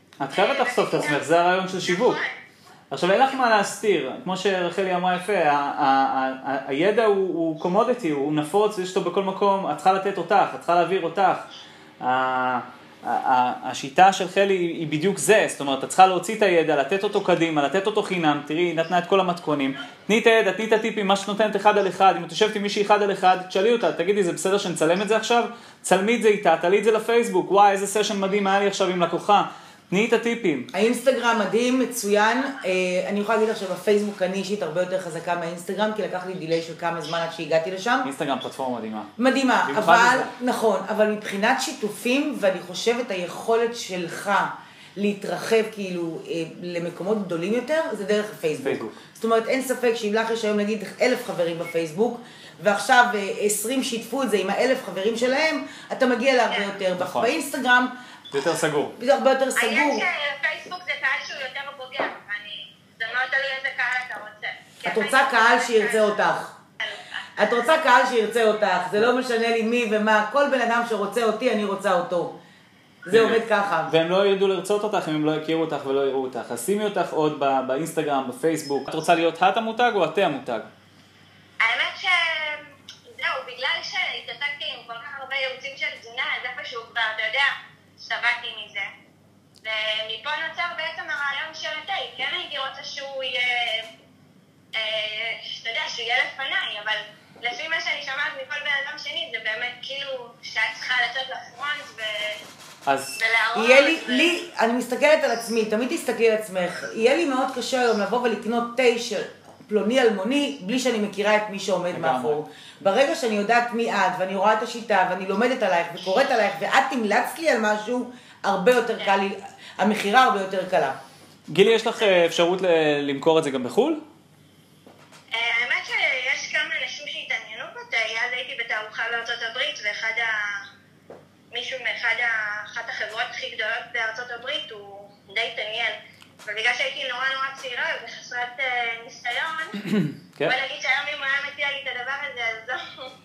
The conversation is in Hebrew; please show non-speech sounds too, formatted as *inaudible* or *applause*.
את חייבת אה, לחשוף את עצמך, זה הרעיון של שיווק. נכון. עכשיו אין לך מה להסתיר, כמו שרחלי אמרה יפה, הידע הוא- קומודיטי, הוא נפוץ, יש אותו בכל מקום, את צריכה לתת אותך, את צריכה להעביר אותך. השיטה של חלי היא בדיוק זה, זאת אומרת, את צריכה להוציא את הידע, לתת אותו קדימה, לתת אותו חינם, תראי, היא נתנה את כל המתכונים, תני את הידע, תני את הטיפים, מה שאת נותנת אחד על אחד, אם את יושבת עם מישהי אחד על אחד, תשאלי אותה, תגידי, זה בסדר שנצלם את זה עכשיו? צלמי את זה איתה, תעלי את זה לפייסבוק, וואי, איזה סשן מדהים היה לי עכשיו עם לקוחה, תני את הטיפים. האינסטגרם מדהים, מצוין. אה, אני יכולה להגיד לך שבפייסבוק אני אישית הרבה יותר חזקה מהאינסטגרם, כי לקח לי דיליי של כמה זמן עד שהגעתי לשם. אינסטגרם פלטפורמה מדהימה. מדהימה, אבל. נכון, אבל מבחינת שיתופים, ואני חושבת היכולת שלך להתרחב כאילו אה, למקומות גדולים יותר, זה דרך הפייסבוק. פייסבוק. זאת אומרת, אין ספק שאם לך יש היום נגיד אלף חברים בפייסבוק, ועכשיו אה, עשרים שיתפו את זה עם האלף חברים שלהם, אתה מגיע להרבה יותר. נכון. באינסטגרם זה יותר סגור. זה הרבה יותר סגור. העניין שפייסבוק זה קהל שהוא יותר בוגר, ואני... זה מאוד תלוי איזה קהל אתה רוצה. את רוצה קהל שירצה אותך. את רוצה קהל שירצה אותך, זה לא משנה לי מי ומה, כל בן אדם שרוצה אותי, אני רוצה אותו. זה עובד ככה. והם לא ידעו לרצות אותך אם הם לא יכירו אותך ולא יראו אותך. אז שימי אותך עוד באינסטגרם, בפייסבוק. את רוצה להיות את המותג או התה המותג? האמת ש... זהו, בגלל שהתעסקתי עם כל כך הרבה ייעוצים של תזונה, אז איפשהו כבר, אתה יודע, שבעתי מזה. ומפה נוצר בעצם הרעיון של התה. כן הייתי רוצה שהוא יהיה, אה, אתה יודע, שהוא יהיה לפניי, אבל לפי מה שאני שומעת מכל בן אדם שני, זה באמת כאילו שאת צריכה לצאת לפרונט ו... אז. יהיה לי, ו- לי, אני מסתכלת על עצמי, תמיד תסתכלי על עצמך, יהיה לי מאוד קשה היום לבוא ולקנות תה של פלוני אלמוני, בלי שאני מכירה את מי שעומד. מאחור. ברגע שאני יודעת מי את, ואני רואה את השיטה, ואני לומדת עלייך, וקוראת עלייך, ואת המלצת לי על משהו, הרבה יותר קל לי, המכירה הרבה יותר קלה. גילי, יש לך אה, אפשרות ל- למכור את זה גם בחו"ל? אה, האמת שיש כמה אנשים שהתעניינו בתה, אז הייתי בתערוכה בארצות הברית, ואחד ה... מישהו מאחד ה... אחת החברות הכי גדולות בארצות הברית, הוא די התעניין. ובגלל שהייתי נורא נורא צעירה וחסרת אה, ניסיון, *coughs* כן. בוא נגיד שהיום אם הוא היה מציע לי את הדבר הזה, אז לא,